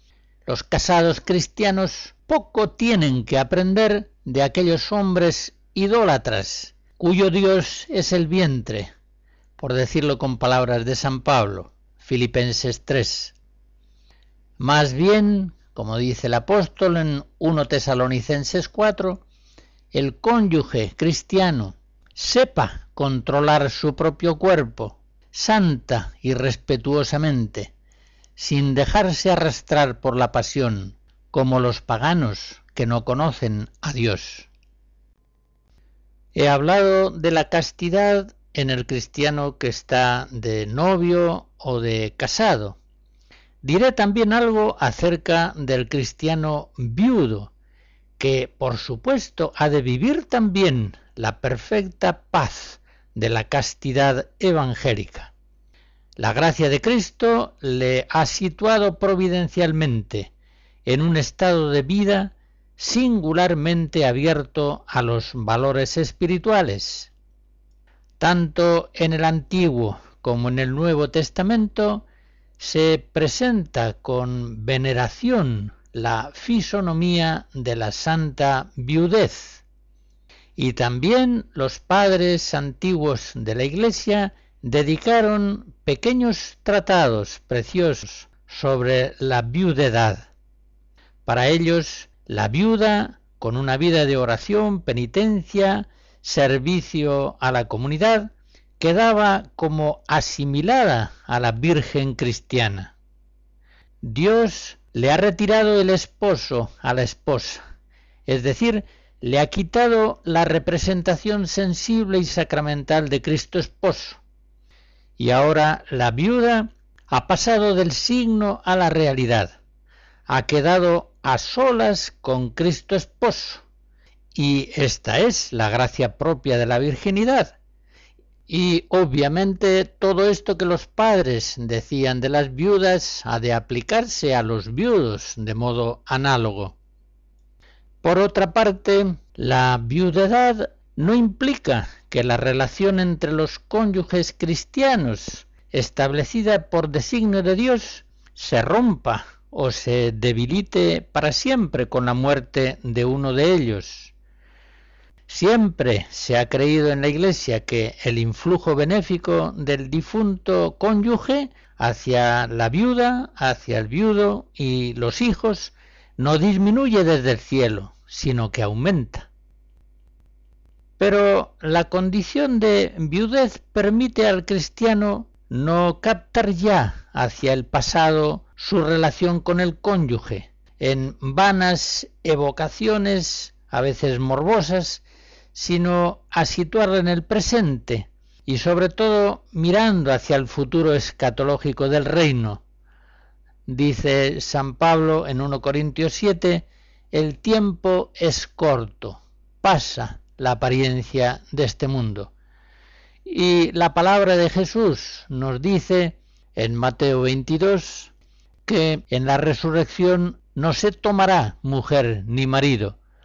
Los casados cristianos poco tienen que aprender de aquellos hombres idólatras cuyo Dios es el vientre, por decirlo con palabras de San Pablo, Filipenses 3. Más bien, como dice el apóstol en 1 Tesalonicenses 4, el cónyuge cristiano sepa controlar su propio cuerpo, santa y respetuosamente, sin dejarse arrastrar por la pasión, como los paganos que no conocen a Dios. He hablado de la castidad en el cristiano que está de novio o de casado. Diré también algo acerca del cristiano viudo, que por supuesto ha de vivir también la perfecta paz de la castidad evangélica. La gracia de Cristo le ha situado providencialmente en un estado de vida singularmente abierto a los valores espirituales, tanto en el Antiguo como en el Nuevo Testamento se presenta con veneración la fisonomía de la santa viudez. Y también los padres antiguos de la Iglesia dedicaron pequeños tratados preciosos sobre la viudedad. Para ellos, la viuda, con una vida de oración, penitencia, servicio a la comunidad, quedaba como asimilada a la Virgen cristiana. Dios le ha retirado el esposo a la esposa, es decir, le ha quitado la representación sensible y sacramental de Cristo esposo. Y ahora la viuda ha pasado del signo a la realidad, ha quedado a solas con Cristo esposo y esta es la gracia propia de la virginidad. Y obviamente todo esto que los padres decían de las viudas ha de aplicarse a los viudos de modo análogo. Por otra parte, la viudedad no implica que la relación entre los cónyuges cristianos establecida por designio de Dios se rompa o se debilite para siempre con la muerte de uno de ellos. Siempre se ha creído en la Iglesia que el influjo benéfico del difunto cónyuge hacia la viuda, hacia el viudo y los hijos no disminuye desde el cielo, sino que aumenta. Pero la condición de viudez permite al cristiano no captar ya hacia el pasado su relación con el cónyuge, en vanas evocaciones, a veces morbosas, sino a situarla en el presente y sobre todo mirando hacia el futuro escatológico del reino. Dice San Pablo en 1 Corintios 7, el tiempo es corto, pasa la apariencia de este mundo. Y la palabra de Jesús nos dice en Mateo 22 que en la resurrección no se tomará mujer ni marido,